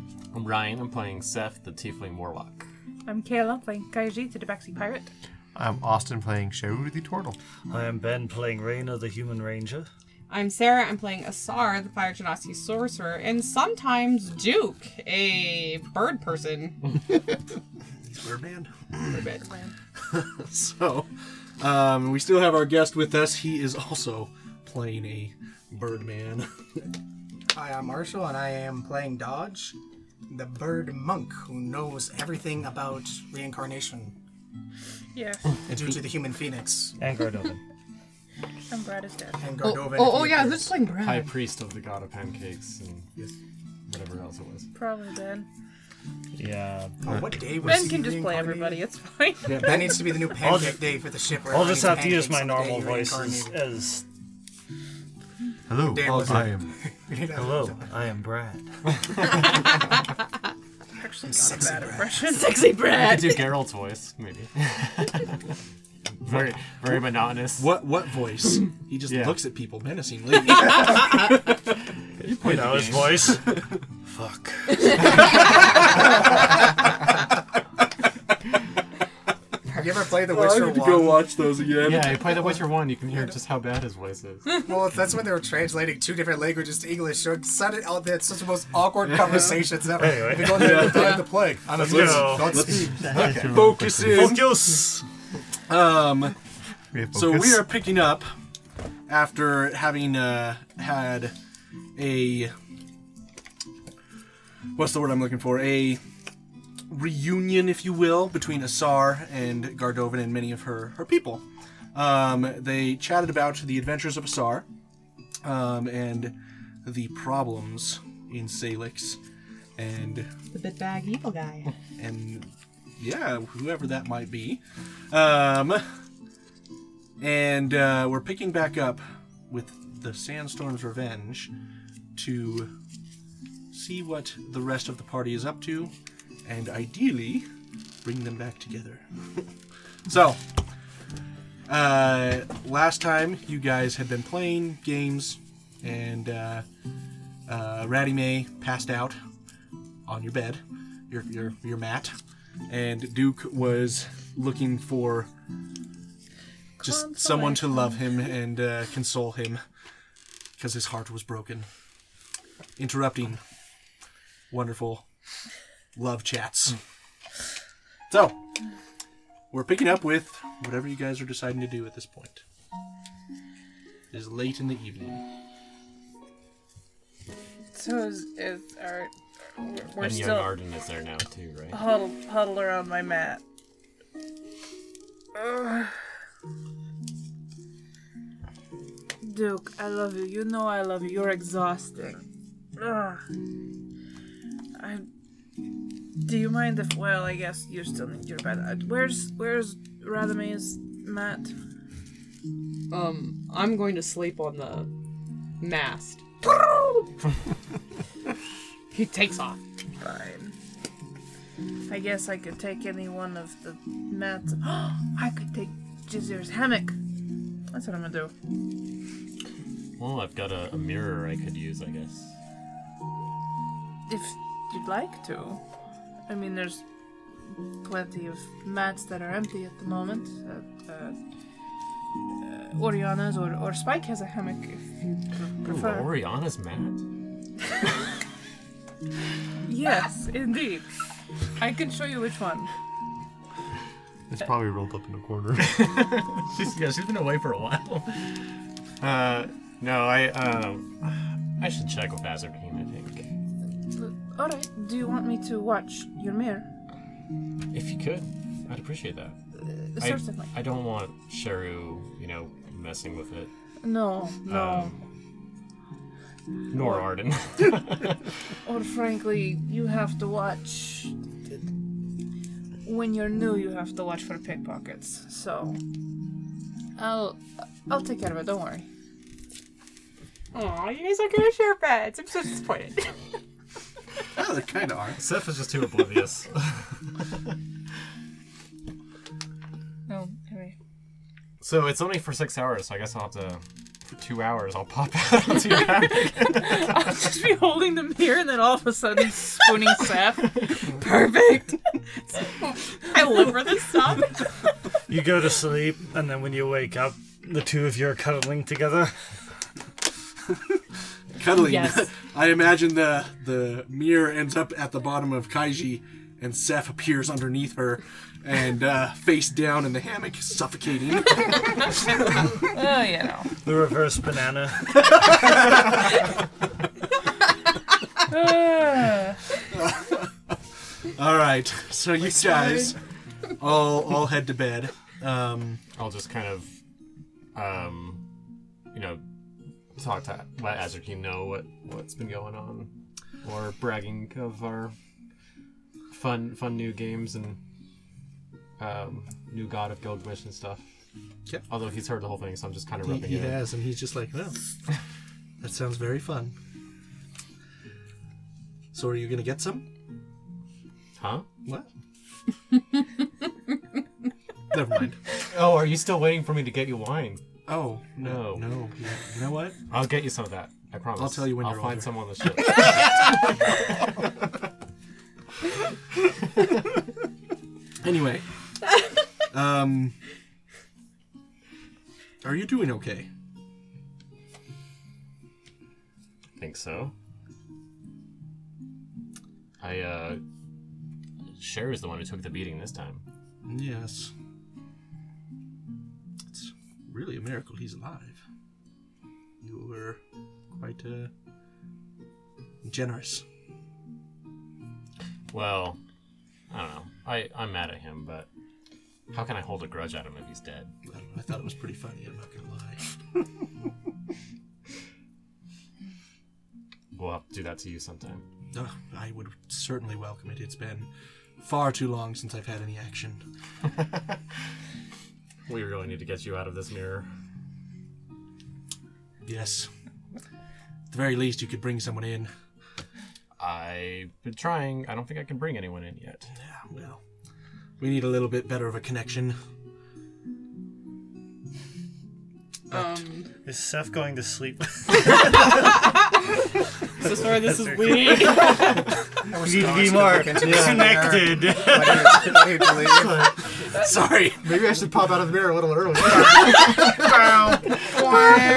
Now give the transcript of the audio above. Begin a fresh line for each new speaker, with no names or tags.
I'm Ryan. I'm playing Seth, the Tiefling Warlock.
I'm Kayla, playing Kaiji, the Tabaxi Pirate.
I'm Austin playing Sharu the Turtle.
I am Ben playing Reyna, the Human Ranger.
I'm Sarah. I'm playing Asar, the Fire Genasi Sorcerer, and sometimes Duke, a bird person.
He's Birdman.
Birdman.
So, um, we still have our guest with us. He is also playing a Birdman.
Hi, I'm Marshall, and I am playing Dodge, the bird monk who knows everything about reincarnation
Yes,
due to the human phoenix
And Gardovan.
and Brad is dead.
and
Oh,
Gardovan.
oh,
if
oh
he
yeah,
appears.
who's playing Brad?
High priest of the god of pancakes and whatever else it was.
Probably Ben.
Yeah.
Oh, what day was
Ben can just play everybody, it's fine.
Yeah, That needs to be the new
I'll
pancake
just-
day for the ship.
I'll just have to use my
on the day
normal voice as, as
Hello,
Damn, was
I am.
We need to-
hello, I am Brad.
Actually, not a
Sexy
bad
Brad.
impression.
Sexy Brad.
I
Brad.
could do Geralt's voice, maybe. very, very monotonous.
What what voice? He just
Yeah.
looks at people menacingly.
You know his voice. Fuck.
Have you ever played The Witcher
I
Witcher
need to
1?
go watch those again.
Yeah, you play The Witcher One, you can hear just how bad his voice is.
Well, that's when they were translating two different languages to English. So it sounded out there. It's such the most awkward conversations ever.
Anyway.
We go to the, the play. I'm a
Let's go.
Godspeed.
Focus in.
Focus.
Um,
We have
so
focus.
we are picking up after having uh, had a what's the word I'm looking for? A reunion, if you will, between Asar and Gardovan and many of her her people. Um, they chatted about the adventures of Asar um, and the problems in Salix and
The bit bag evil guy.
and yeah, whoever that might be. Um, and uh, we're picking back up with the Sandstorm's Revenge to see what the rest of the party is up to, and ideally bring them back together. so, uh, last time you guys had been playing games, and uh, uh, Ratty May passed out on your bed, your your your mat, and Duke was looking for just someone to love him and uh, console him because his heart was broken. Interrupting wonderful love chats. So, we're picking up with whatever you guys are deciding to do at this point. It is late in the evening.
So is, is our, we're, we're
and young
still
Arden is there now too, right?
huddled, huddled around my mat. Ugh. Duke, I love you. You know I love you. You're exhausting. Ugh. I. Do you mind if? Well, I guess you still need your bed. Uh, Where's Where's Radame's mat?
Um, I'm going to sleep on the mast. he takes off.
Fine. I guess I could take any one of the mats. I could take Jazir's hammock. That's what I'm gonna do.
Well, I've got a, a mirror I could use, I guess.
If you'd like to. I mean, there's plenty of mats that are empty at the moment. Uh, uh, uh, Oriana's or, or Spike has a hammock if you
Ooh,
prefer.
Oriana's mat.
yes, indeed. I can show you which one.
It's probably rolled up in a corner.
she's yeah, she's been away for a while. Uh, no, I um, I should check with Azarkine. I think
All right. Do you want me to watch your mirror?
if you could, I'd appreciate that.
Uh,
I,
certainly.
I don't want Sharu, you know, messing with it.
No, no.
Um, nor Arden.
Or frankly, you have to watch. When you're new, you have to watch for pickpockets. So, I'll I'll take care of it. Don't worry.
Aw, you guys aren't gonna share beds. I'm so disappointed.
Oh, they kind of are.
Seth is just too oblivious.
Oh, no, anyway.
So it's only for six hours, so I guess I'll have to. For two hours, I'll pop out onto your back.
I'll just be holding the mirror and then all of a sudden spooning Seth. Perfect.
I live for this stuff.
You go to sleep, and then when you wake up, the two of you are cuddling together.
Cuddling.
Yes.
I imagine the the mirror ends up at the bottom of Kaiji, and Seth appears underneath her, and uh, face down in the hammock, suffocating.
Oh, you know.
The reverse banana.
All right, so you guys all all head to bed. Um,
I'll just kind of, um, you know, talk to let Azarkeen know what what's been going on, or bragging of our fun fun new games and um, new God of Gilgamesh and stuff.
Yep.
Although he's heard the whole thing, so I'm just kind of rubbing
he
it in.
has, and he's just like, well, that sounds very fun. So, are you gonna get some?
Huh?
What? Never mind.
Oh, are you still waiting for me to get you wine?
Oh no,
No.
no. You you know what?
I'll get you some of that. I promise.
I'll tell you when
I'll
you're
find
older.
some on the ship.
Anyway, um, are you doing okay?
I think so. I uh Cher is the one who took the beating this time.
Yes. Really a miracle he's alive. You were quite uh, generous.
Well, I don't know. I, I'm mad at him, but how can I hold a grudge at him if he's dead?
I, don't know, I thought it was pretty funny. I'm not gonna lie.
We'll have to do that to you sometime.
Oh, I would certainly welcome it. It's been far too long since I've had any action.
We really need to get you out of this mirror.
Yes. At the very least, you could bring someone in.
I've been trying. I don't think I can bring anyone in yet.
Yeah, well, we need a little bit better of a connection.
Um,
Is Seth going to sleep?
so sorry, this is weak.
you need to be more connected.
I need to leave.
Sorry.
Maybe I should pop out of the mirror a little early.